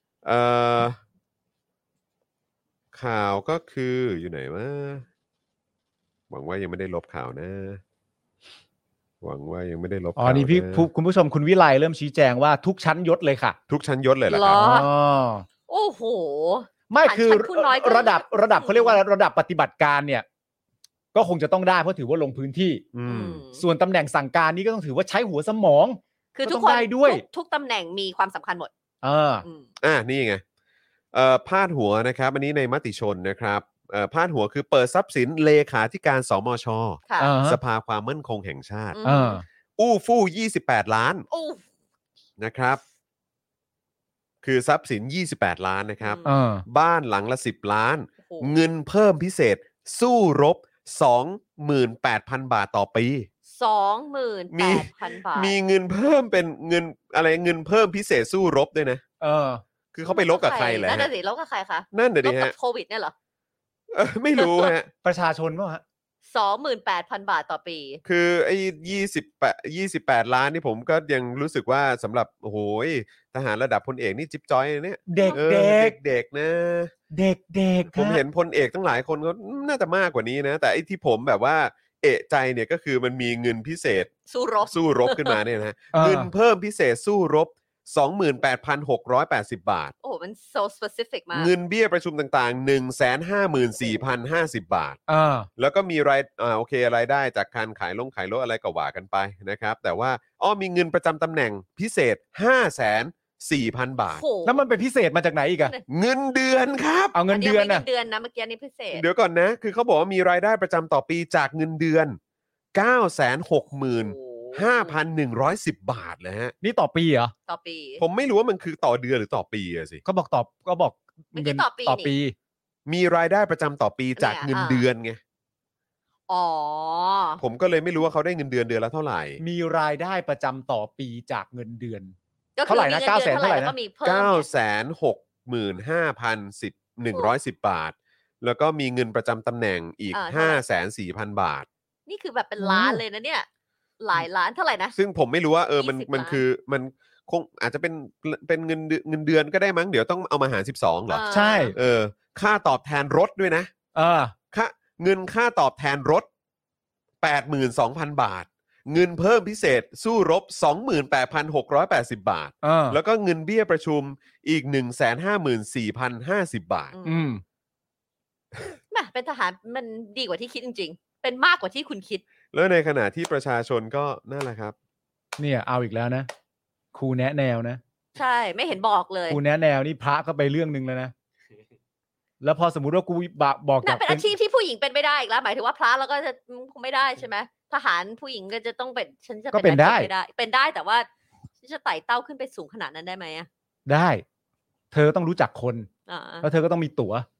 เออข่าวก็คืออยู่ไหนวะหวังว่ายังไม่ได้ลบข่าวนะ หวังว่ายังไม่ได้ลบ อ๋อ ข่าว นี่พี่ ะ ผู้คุณผู้ชมคุณวิไลเริ่มชี้แจงว่าทุกชั้นยศเลยค่ะ ทุกชั้นยศเลยเหรอ หร ค อ รับ อ โอ้โห ไม่คือ ชั้นผู้น้อยก็ ระดับ อืม ระดับเขาเรียกว่าระดับปฏิบัติการเนี่ย ก็คงจะต้องได้เพราะถือว่าลงพื้นที่ อืม อืม ส่วนตำแหน่งสั่งการนี่ก็ต้องถือว่าใช้หัวสมอง คือทุก ก็ ค ต้อน งได้ด้วย ทุกทุกตำแหน่งมีความสำคัญหมด เออ อืม อ่ะนี่ไงเอ่อพาดหัวนะครับ อันนี้ในมติชนนะครับเอ่อพาดหัวคือเปิดทรัพย์สินเลขาธิการสมช ค่ะ อ่า ฮะ สภาความมั่นคงแห่งชาติ ม เออ อู้ฟู่ 28 ล้าน โอ้ นะครับ คือทรัพย์สิน 28 ล้านนะครับ เออ บ้านหลังละ 10 ล้าน โห เงินเพิ่มพิเศษ สู้รบ 28,000 บาทต่อปี สองหมื่น มี แปดพันบาท มีเงินเพิ่มเป็นเงินอะไรเงินเพิ่มพิเศษสู้รบด้วยนะ เออ คือเขาไปรบกับใครแหละ นั่นน่ะสิลบกับใครคะ นั่นเดี๋ย ล ดิ บกั ฮะ บโควิดเนี่ยเหรอ เออไม่รู้ฮะ ประชาชนป่ะฮะ สองหมื่นแปดพันบาทต่อปี คือไอ้ยี่สิบแปดยี่สิบแปดล้านนี่ผมก็ยังรู้สึกว่าสำหรับโอ้โหยทหารระดับพลเอกนี่จิ๊บจ้อยเลยเนี่ย เด็ก เอ เด็ อก เด็กๆนะ เด็กเด็ก ผมเห็นพลเอกตั้งหลายคนเขาน่าจะมากกว่านี้นะ แต่ไอ้ที่ผมแบบว่า เอะใจเนี่ยก็คือมันมีเงินพิเศษ สู้รบ สู้รบขึ้นมาเนี่ยนะ เอ เงิ อน เพิ่มพิเศษสู้รบ 28,680 บาท โอ้โหมัน so specific มาก เงินเบี้ยประชุมต่าง ๆ 154,050 บาท เออ แล้วก็มีรายอ่าโอเครายได้จากการขายลงขายรถอะไรก็ว่ากันไปนะครับ แต่ว่าอ้อมีเงินประจำตำแหน่งพิเศษ 5 0 0 0 0 4,000 บาท โห แล้วมันเป็นพิเศษมาจากไหนอีกอะ เงินเดือนครับ เอาเงินเดือน ไม่ อะ เงินเดือนนะเมื่อกี้อันนี้พิเศษ เดี๋ยวก่อนนะ คือเขาบอกว่ามีรายได้ประจำต่อปีจากเงินเดือน 9 6 0 0 0 5,110 บาทนะฮะ นี่ต่อปีเหรอ ต่อปี ผมไม่รู้ว่ามันคือต่อเดือนหรือต่อปีอะสิ ก็บอกตอบก็บอก เมื่อกี้ เงิน ต่อปี ต่อ นี่ ปี มีรายได้ประจำต่อปีจากเงินเดือนไง อ๋อ ผมก็เลยไม่รู้ว่าเขาได้เงินเดือนเดือนละเท่าไหร่ มีรายได้ประจำต่อปีจากเงินเดือน ก็ เท่า คือ ไหร่ มี นะ เงินเดือน 900,000 เท่าไหร่ เท่าไหร่นะ แล้วก็มีเพิ่ม 9 6 5 0 10 110 บาท แล้วก็มีเงินประจำตำแหน่งอีก 5 4 0 0 0 บาท นี่คือแบบเป็นล้านเลยนะเนี่ย หลายล้านเท่าไหร่นะ ซึ่งผมไม่รู้ว่าเออมัน 20ล้าน มันคือมันคงอาจจะเป็นเป็นเงินเดือนเงินเดือนก็ได้มั้งเดี๋ยวต้องเอามาหาร 12เหรอ เออ ใช่ เออ ค่าตอบแทนรถด้วยนะ เออ ค่าเงินค่าตอบแทนรถ 82,000 บาท เงินเพิ่มพิเศษสู้รบ 28,680 บาท เออ แล้วก็เงินเบี้ยประชุมอีก 154,050 บาท อืม แหมเป็นทหารมันดีกว่าที่คิดจริง ๆ เป็นมากกว่าที่คุณคิด แล้วในขณะที่ประชาชนก็นั่นแหละครับ เนี่ยเอาอีกแล้วนะครูแนะแนวนะ ใช่ไม่เห็นบอกเลย ครูแนะแนวนี่พระก็ไปเรื่องหนึ่ง แล้วนะ แล้วพอสมมุติว่ากูบะบอก น่า จาก เป็นอาชีพที่ผู้หญิงเป็นไม่ได้อีกแล้ว หมายถึงว่าพระเราก็จะคงไม่ได้ใช่ไหมทหารผู้หญิงก็จะต้องเป็นฉันจะ ก็เป็นได้ ม่เป็นได้แต่ว่าฉันจะไต่เต้าขึ้นไปสูงขนาดนั้นได้ไหมอะ ได้ เธอต้องรู้จักคน อ่า แล้วเธอก็ต้องมีตั๋ว